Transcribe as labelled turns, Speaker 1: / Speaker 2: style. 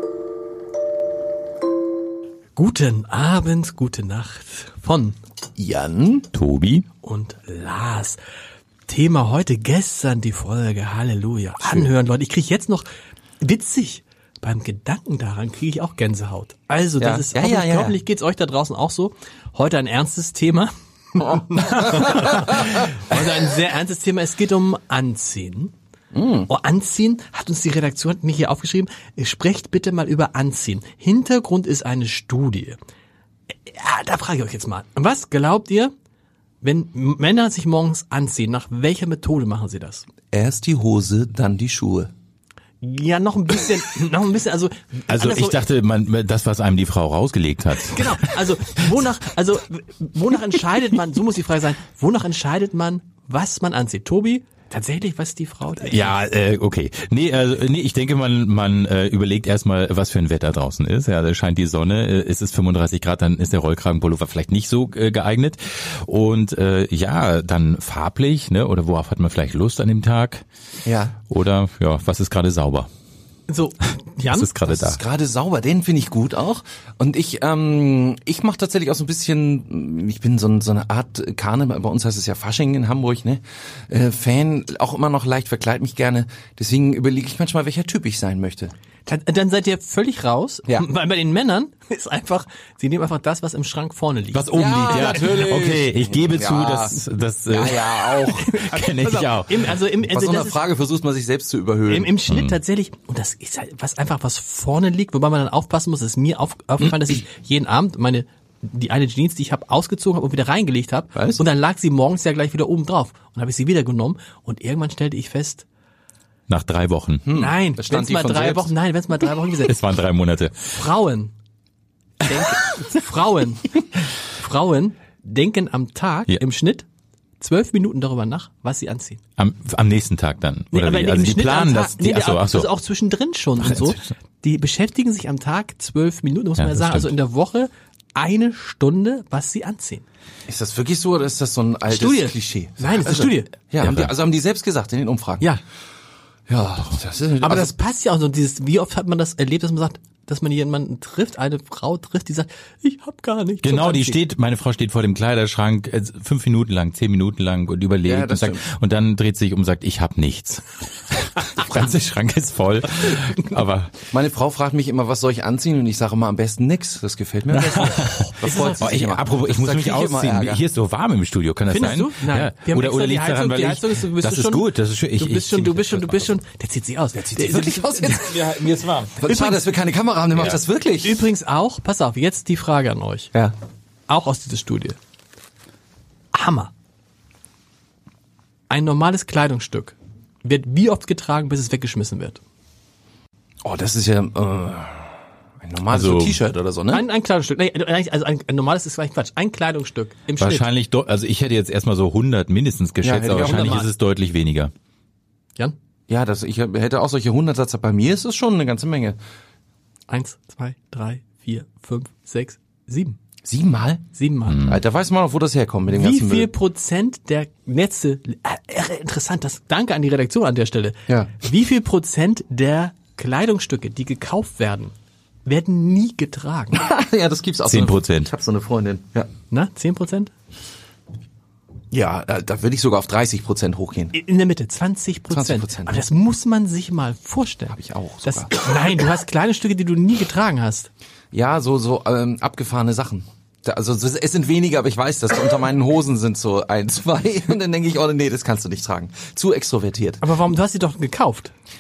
Speaker 1: Guten Abend, gute Nacht von
Speaker 2: Jan,
Speaker 3: Tobi
Speaker 1: und Lars. Thema heute, gestern die Folge, Halleluja. Anhören, Leute, ich kriege jetzt noch, witzig, beim Gedanken daran kriege ich auch Gänsehaut. Also, das
Speaker 3: Ja.
Speaker 1: ist,
Speaker 3: Ja, ja,
Speaker 1: hoffentlich,
Speaker 3: ja, ja.
Speaker 1: hoffentlich geht's euch da draußen auch so. Heute ein ernstes Thema. Heute ein sehr ernstes Thema. Es geht um Anziehen.
Speaker 3: Mm.
Speaker 1: Oh, Anziehen hat uns die Redaktion hat mir hier aufgeschrieben. Sprecht bitte mal über Anziehen. Hintergrund ist eine Studie. Ja, da frage ich euch jetzt mal. Was glaubt ihr, wenn Männer sich morgens anziehen, nach welcher Methode machen sie das?
Speaker 3: Erst die Hose, dann die Schuhe.
Speaker 1: Ja, noch ein bisschen, noch ein bisschen, also.
Speaker 2: Also ich
Speaker 1: andersrum-
Speaker 2: dachte, man, das, was einem die Frau rausgelegt hat.
Speaker 1: Genau, also wonach, also wonach entscheidet man, so muss die Frage sein, wonach entscheidet man, was man anzieht? Tobi, tatsächlich, was die Frau denkt?
Speaker 2: Ja, äh, okay. Nee, also, nee, ich denke, man, man äh, überlegt erstmal, was für ein Wetter draußen ist. Ja, da scheint die Sonne, äh, ist es 35 Grad, dann ist der Rollkragenpullover vielleicht nicht so äh, geeignet. Und äh, ja, dann farblich, ne? Oder worauf hat man vielleicht Lust an dem Tag?
Speaker 3: Ja.
Speaker 2: Oder ja, was ist gerade sauber?
Speaker 1: So, Jan,
Speaker 2: Was ist gerade
Speaker 3: Das
Speaker 2: da?
Speaker 3: ist gerade sauber, den finde ich gut auch. Und ich, ähm, ich mache tatsächlich auch so ein bisschen, ich bin so, ein, so eine Art Karneval, bei uns heißt es ja Fasching in Hamburg, ne? Äh, Fan, auch immer noch leicht, verkleid mich gerne. Deswegen überlege ich manchmal, welcher Typ ich sein möchte.
Speaker 1: dann, dann seid ihr völlig raus,
Speaker 3: Ja.
Speaker 1: weil bei den Männern ist einfach, sie nehmen einfach das, was im Schrank vorne liegt.
Speaker 2: Was oben
Speaker 3: Ja,
Speaker 2: liegt, ja.
Speaker 3: natürlich.
Speaker 2: Okay, ich gebe
Speaker 3: Ja.
Speaker 2: zu, das, das äh,
Speaker 3: Ja, ja, auch.
Speaker 2: kenne ich auch.
Speaker 1: Im, also im,
Speaker 3: Bei
Speaker 1: also
Speaker 3: so einer
Speaker 1: das ist,
Speaker 3: Frage versucht man sich selbst zu
Speaker 1: im,
Speaker 3: überhöhen.
Speaker 1: im Schnitt tatsächlich, und das ist halt was einfach, was vorne liegt, wobei man dann aufpassen muss, das ist mir auf, aufgefallen, dass ich jeden Abend meine die eine Jeans, die ich habe, ausgezogen habe und wieder reingelegt habe.
Speaker 3: Was?
Speaker 1: Und dann lag sie morgens ja gleich wieder oben drauf. Und habe ich sie wieder genommen. Und irgendwann stellte ich fest,
Speaker 2: Nach drei Wochen.
Speaker 3: Hm.
Speaker 1: Nein,
Speaker 3: Da stand
Speaker 1: wenn's
Speaker 3: die
Speaker 1: mal
Speaker 3: von
Speaker 1: drei
Speaker 3: selbst.
Speaker 1: Wochen, nein, wenn's mal drei Wochen gesetzt.
Speaker 2: Es waren drei Monate.
Speaker 1: Frauen, denken, Frauen, Frauen denken am Tag
Speaker 2: Ja.
Speaker 1: im Schnitt zwölf Minuten darüber nach, was sie anziehen.
Speaker 2: Am, am nächsten Tag dann. Oder
Speaker 1: aber
Speaker 2: wie?
Speaker 1: im
Speaker 2: Also die
Speaker 1: Schnitt am
Speaker 2: planen
Speaker 1: Tag-
Speaker 2: das. Die,
Speaker 1: nee,
Speaker 2: achso,
Speaker 1: der-
Speaker 2: achso.
Speaker 1: Also auch zwischendrin schon und so. Die beschäftigen sich am Tag zwölf Minuten, muss
Speaker 2: Ja,
Speaker 1: man ja
Speaker 2: das
Speaker 1: sagen. Also
Speaker 2: stimmt.
Speaker 1: in der Woche eine Stunde, was sie anziehen.
Speaker 3: Ist das wirklich so oder ist das so ein altes
Speaker 1: Studie.
Speaker 3: Klischee?
Speaker 1: Nein, das ist eine Studie.
Speaker 3: Ja, haben die,
Speaker 2: Ja.
Speaker 3: also haben die selbst gesagt in den Umfragen.
Speaker 1: Ja.
Speaker 3: ja das ist,
Speaker 1: Aber
Speaker 3: also-
Speaker 1: das passt ja auch so. Dieses, wie oft hat man das erlebt, dass man sagt, dass man jemanden trifft, eine Frau trifft, die sagt, ich hab gar nichts. zum
Speaker 2: Genau, die
Speaker 1: Anziehen.
Speaker 2: steht, meine Frau steht vor dem Kleiderschrank äh, fünf Minuten lang, zehn Minuten lang und überlegt
Speaker 3: Ja,
Speaker 2: und,
Speaker 3: das
Speaker 2: sagt, und dann dreht sie sich um und sagt, ich habe nichts. Der ganze Schrank ist voll. Aber
Speaker 3: Meine Frau fragt mich immer, was soll ich anziehen? Und ich sage immer am besten nix. Das gefällt mir am besten. Da freut sie
Speaker 2: oh,
Speaker 3: sich
Speaker 2: ich,
Speaker 3: immer.
Speaker 2: apropos, ich
Speaker 3: Da
Speaker 2: muss
Speaker 3: krieg
Speaker 2: mich
Speaker 3: ich immer
Speaker 2: ausziehen.
Speaker 3: Ärger.
Speaker 2: Hier ist so warm im Studio, kann das
Speaker 1: Findest
Speaker 2: sein?
Speaker 1: du? Nein.
Speaker 2: Ja.
Speaker 1: Wir haben
Speaker 2: oder
Speaker 1: extra
Speaker 2: oder
Speaker 1: die
Speaker 2: liegt's
Speaker 1: Heizung,
Speaker 2: daran, weil
Speaker 1: die
Speaker 2: ich,
Speaker 1: Heizung ist, du bist
Speaker 2: das
Speaker 1: du
Speaker 2: ist
Speaker 1: schon,
Speaker 2: gut, das ist schön. Ich,
Speaker 1: du
Speaker 2: ich
Speaker 1: bist schon,
Speaker 2: zieh
Speaker 1: du
Speaker 2: mich
Speaker 1: bist schon,
Speaker 2: das
Speaker 1: du bist schon, der zieht sich aus. Der zieht sich
Speaker 3: wirklich aus jetzt.
Speaker 2: Ja, mir ist warm.
Speaker 3: Schade, dass wir keine Kamera haben, der macht das wirklich.
Speaker 1: Übrigens auch, pass auf, jetzt die Frage an euch.
Speaker 3: Ja.
Speaker 1: Auch aus dieser Studie. Hammer. Ein normales Kleidungsstück wird wie oft getragen, bis es weggeschmissen wird?
Speaker 3: Oh, das ist ja äh, ein normales
Speaker 2: Also-
Speaker 3: so T-Shirt oder so, ne?
Speaker 1: Ein, ein Kleidungsstück, nee, also ein, ein normales ist gleich Quatsch, ein Kleidungsstück im Schnitt.
Speaker 2: Wahrscheinlich, do, also ich hätte jetzt erstmal so 100 mindestens geschätzt,
Speaker 3: hätte ich
Speaker 2: aber
Speaker 3: auch
Speaker 2: wahrscheinlich
Speaker 1: 100
Speaker 2: ist es deutlich weniger.
Speaker 1: Jan?
Speaker 3: Ja, das, ich hätte auch solche Hundertsatzer. Bei mir ist es schon eine ganze Menge.
Speaker 1: Eins, zwei, drei, vier, fünf, sechs, sieben.
Speaker 3: Siebenmal?
Speaker 1: Siebenmal.
Speaker 3: Alter, weiß man auch, wo das herkommt mit dem
Speaker 1: Wie
Speaker 3: ganzen
Speaker 1: viel
Speaker 3: Müll.
Speaker 1: Prozent der Netze, äh, irre interessant, das, danke an die Redaktion an der Stelle.
Speaker 3: Ja.
Speaker 1: Wie viel Prozent der Kleidungsstücke, die gekauft werden, werden nie getragen?
Speaker 3: ja, das gibt's auch. so
Speaker 2: Zehn
Speaker 3: eine-
Speaker 2: Prozent.
Speaker 3: Ich habe so eine Freundin. Ja,
Speaker 1: Na, 10 Prozent?
Speaker 3: ja äh, da würde ich sogar auf 30 Prozent hochgehen.
Speaker 1: In der Mitte, 20 Prozent.
Speaker 3: 20%,
Speaker 1: Aber
Speaker 3: ja.
Speaker 1: das muss man sich mal vorstellen. Habe
Speaker 3: ich auch
Speaker 1: Das,
Speaker 3: sogar.
Speaker 1: nein, du hast Kleidungsstücke, die du nie getragen hast.
Speaker 3: Ja, so so ähm, abgefahrene Sachen. Da, also es es sind weniger, aber ich weiß das. Unter meinen Hosen sind so ein, zwei. Und dann denke ich, oh nee, das kannst du nicht tragen. Zu extrovertiert.
Speaker 1: Aber warum, du hast sie doch gekauft.